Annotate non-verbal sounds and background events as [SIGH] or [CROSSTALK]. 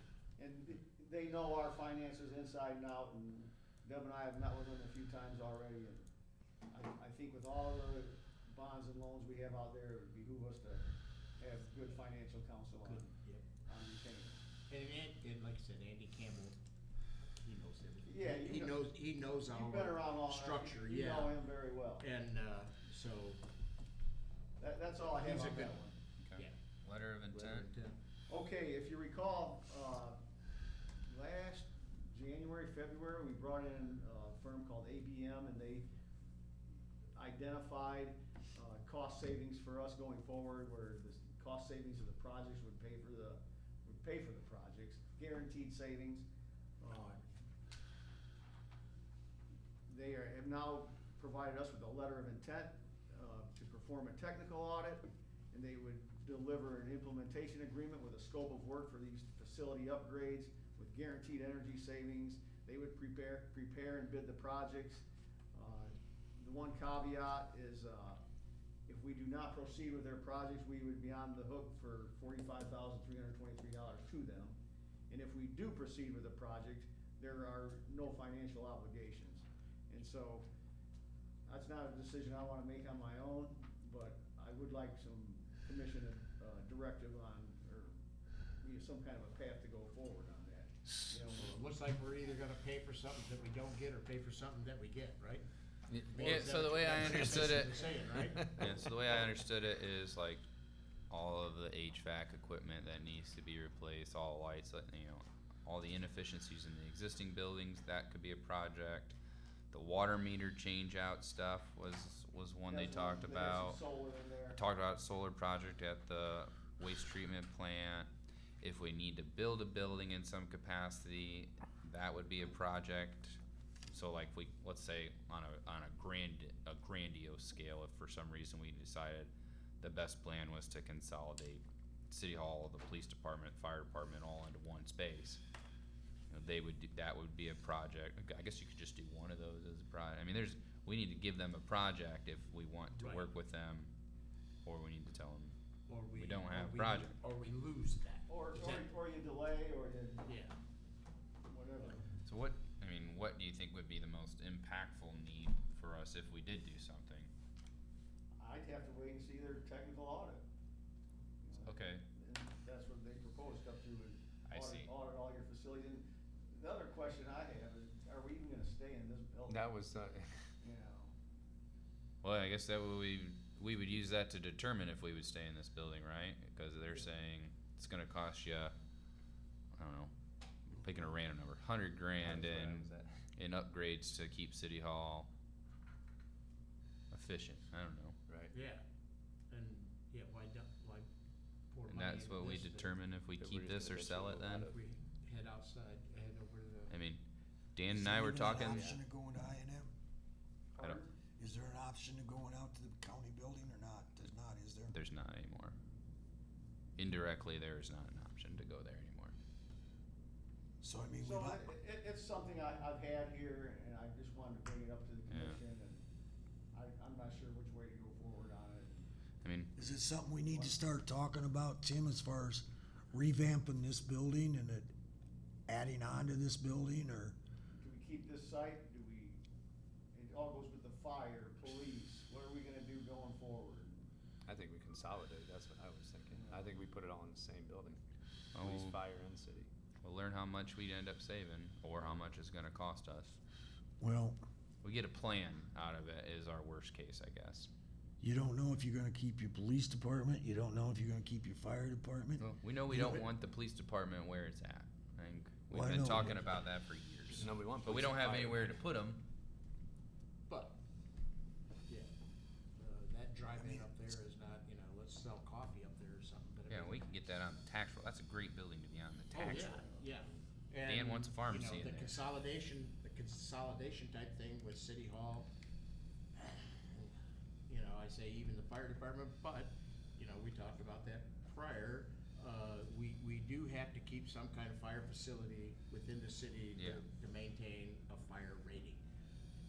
they know our finances inside and out, and Deb and I have met with them a few times already, and I, I think with all the bonds and loans we have out there, it would behoove us to have good financial counsel on, Yep. on retaining. And, and, and like I said, Andy Campbell, he knows everything. Yeah, you He know- knows, he knows You've been around our long enough, structure, you- You yeah. know him very well. And, uh, so, That, that's all I have He's a on that good- one. yeah. uh, Okay. Letter of intent. Okay, if you recall, uh, last January, February, we brought in a firm called ABM and they identified, uh, cost savings for us going forward where the s- cost savings of the projects would pay for the, would pay for the projects, guaranteed savings. Uh, They are, have now provided us with a letter of intent, uh, to perform a technical audit and they would deliver an implementation agreement with a scope of work for these facility upgrades with guaranteed energy savings. They would prepare, prepare and bid the projects. Uh, The one caveat is, uh, if we do not proceed with their projects, we would be on the hook for forty-five thousand, three hundred twenty-three dollars to them. And if we do proceed with the project, there are no financial obligations. And so, that's not a decision I wanna make on my own, but I would like some commission, uh, directive on, or, you know, some kind of a path to go forward on that. You know, It Looks like we're either gonna pay for something that we don't get or pay for something that we get, right? Y- Well, Yeah, is so that the what way you- I [LAUGHS] that's understood it, basically saying, right? [LAUGHS] yeah, so the way [LAUGHS] I understood it is like all of the HVAC equipment that needs to be replaced, all lights, like, you know, all the inefficiencies in the existing buildings, that could be a project. The water meter change out stuff was, was one they there's talked there's about. some Solar in there. I talked about solar project at the waste treatment plant. If we need to build a building in some capacity, that would be a project. So like we, let's say on a, on a grand, a grandiose scale, if for some reason we decided the best plan was to consolidate city hall, the police department, fire department, all into one space. you know, They would, do- that would be a project. I guess you could just do one of those as a project. I mean, there's, we need to give them a project if we want to Right. work with them or we need to tell them. Or We don't or have we- project. Or we lose that. Or, Is or, that- or you delay, or you, Yeah. whatever. So what, I mean, what do you think would be the most impactful need for us if we did do something? I'd have to wait and see their technical audit. You know, Okay, and That's what they proposed up to, and I audit, see. audit all your facilities. And the other question I have is, are we even gonna stay in this Oh. building? That was, You know, well, I guess that would, we, we would use that to determine if we would stay in this building, right? Because they're saying it's gonna cost you, I don't know, picking a random number, hundred grand in, in upgrades to keep city hall efficient, I don't know. Right. Yeah, and, yeah, why don't, why pour money into this? And that's what we that determine if we that we're keep just this gonna or make sell it something then? out of. We head outside, head over to the. I mean, Dan and I were talking, Is there even an option of going to I and M? I don't- or- Is there an option of going out to the county building or not? There's not, is there? there's not anymore. Indirectly, there is not an option to go there anymore. So I mean, we So might, it, it, it's something I, I've had here, and I just wanted to bring it up to the Yeah. commission, and I, I'm not sure which way to go forward on it. I mean, is it something we need to start talking about, Tim, as far as revamping this building and it adding on to this building or? Do we keep this site, do we, it all goes with the fire, police, what are we gonna do going forward? I think we consolidate, that's what I was thinking. I think we put it all in the same building, police, we'll, fire and city. we'll learn how much we end up saving or how much it's going to cost us. Well, We get a plan out of it is our worst case, I guess. you don't know if you're gonna keep your police department, you don't know if you're gonna keep your fire department. We know we Yeah, don't but- want the police department where it's at. I think we've Well, I been know, talking but- about that for years. No, we want But we police don't and have fire. anywhere to put them. But, yeah, uh, that drive-in up there is not, you know, let's sell coffee up there or something, but. I Yeah, mean- we can get that on the tax roll. That's a great building to be on the Oh, tax yeah, roll. yeah. Dan And, wants a you know, pharmacy in The there. consolidation, the consolidation type thing with city hall. You know, I say even the fire department, but, you know, we talked about that prior. Uh, we, we do have to keep some kind of fire facility within the city Yeah. to, to maintain a fire rating.